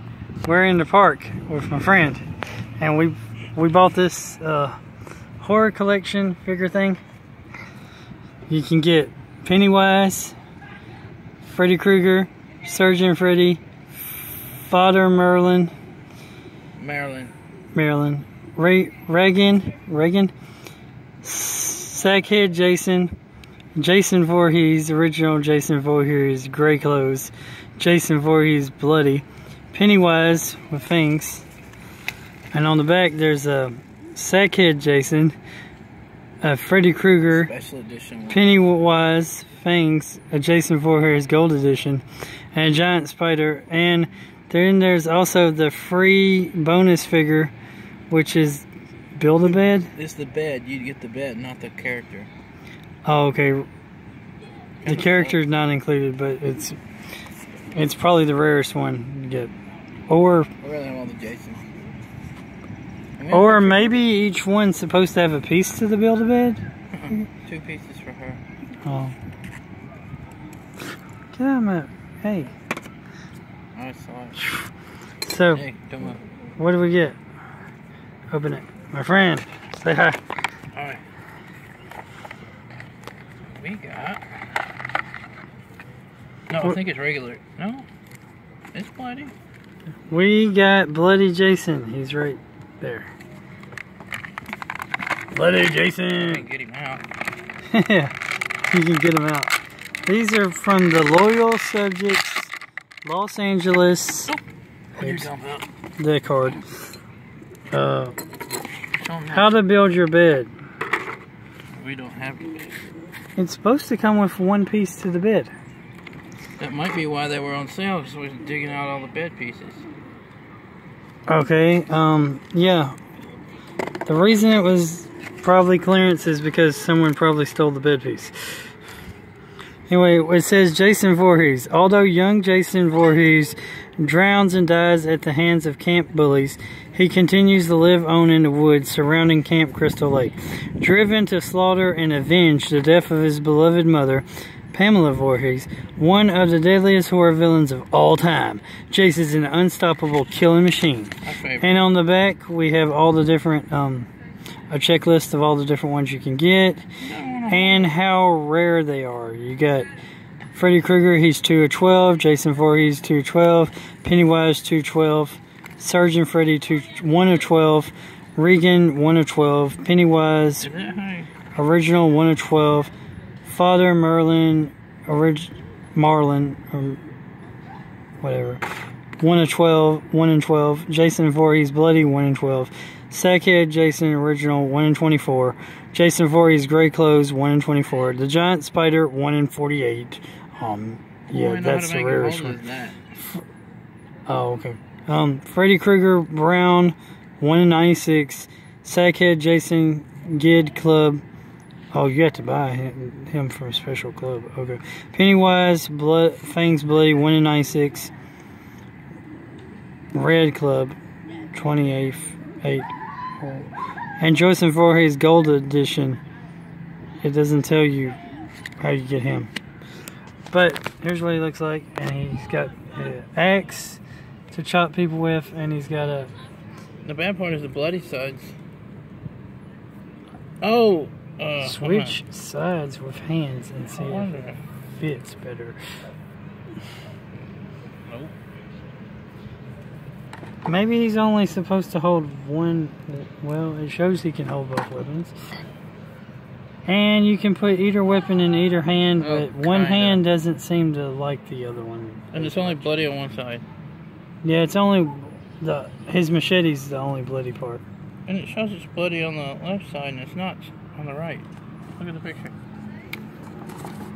we're in the park with my friend and we we bought this uh, horror collection figure thing. You can get Pennywise, Freddy Krueger, Surgeon Freddy, Father Merlin, Maryland. Maryland, Ray, Reagan, Reagan, Sackhead Jason, Jason Voorhees, original Jason Voorhees, gray clothes, Jason Voorhees, bloody, Pennywise with fangs, and on the back there's a Sackhead Jason, a Freddy Krueger, Special edition. Pennywise, fangs, a Jason Voorhees Gold Edition, and a giant spider, and then there's also the free bonus figure, which is Build a Bed. It's the bed. You get the bed, not the character. Oh, okay. The character is not included, but it's it's probably the rarest one to get. Or I rather have all the Jasons. I mean, or maybe each one's supposed to have a piece to the build a bed. two pieces for her. Oh. Get out of my hey. I saw it. So Hey, what do we get? Open it. My friend. Say hi. All right. We got. No, I think it's regular. No, it's bloody. We got Bloody Jason. He's right there. Bloody Jason. can get him out. yeah, you can get him out. These are from the Loyal Subjects, Los Angeles. What are you Oops. talking? The card. Uh, how to build your bed. We don't have the bed. It's supposed to come with one piece to the bed. That might be why they were on sale, because we was digging out all the bed pieces. Okay, um, yeah. The reason it was probably clearance is because someone probably stole the bed piece. Anyway, it says Jason Voorhees. Although young Jason Voorhees drowns and dies at the hands of camp bullies, he continues to live on in the woods surrounding Camp Crystal Lake. Driven to slaughter and avenge the death of his beloved mother, Pamela Voorhees, one of the deadliest horror villains of all time. Jason's an unstoppable killing machine. And on the back, we have all the different, um, a checklist of all the different ones you can get and how rare they are. You got Freddy Krueger, he's 2 of 12. Jason Voorhees, 2 of 12. Pennywise, 2 of 12. Sergeant Freddy, 2, 1 of 12. Regan, 1 of 12. Pennywise, Is that how you- original, 1 of 12. Father Merlin, orig- Marlin, or whatever. 1 of 12, 1 in 12. Jason Voorhees, Bloody, 1 in 12. Sackhead, Jason, original, 1 in 24. Jason Voorhees, Gray Clothes, 1 in 24. The Giant Spider, 1 in 48. Um, yeah, that's the rarest one. that. Oh, okay. Um, Freddy Krueger, Brown, 1 in 96. Sackhead, Jason, Gid Club. Oh, you have to buy him, from a special club. Okay. Pennywise, Blood, Fangs Bloody, 1 in 96. Red Club, 28. 8. And Joseph Voorhees Gold Edition. It doesn't tell you how you get him. But here's what he looks like. And he's got an axe to chop people with. And he's got a The bad part is the bloody sides. Oh, uh, switch sides with hands and see if it fits better. Nope. Maybe he's only supposed to hold one. Well, it shows he can hold both weapons. And you can put either weapon in either hand, Oh, but one kinda. hand doesn't seem to like the other one. And it's only bloody on one side. Yeah, it's only the his machete's the only bloody part. And it shows it's bloody on the left side and it's not on the right. Look at the picture.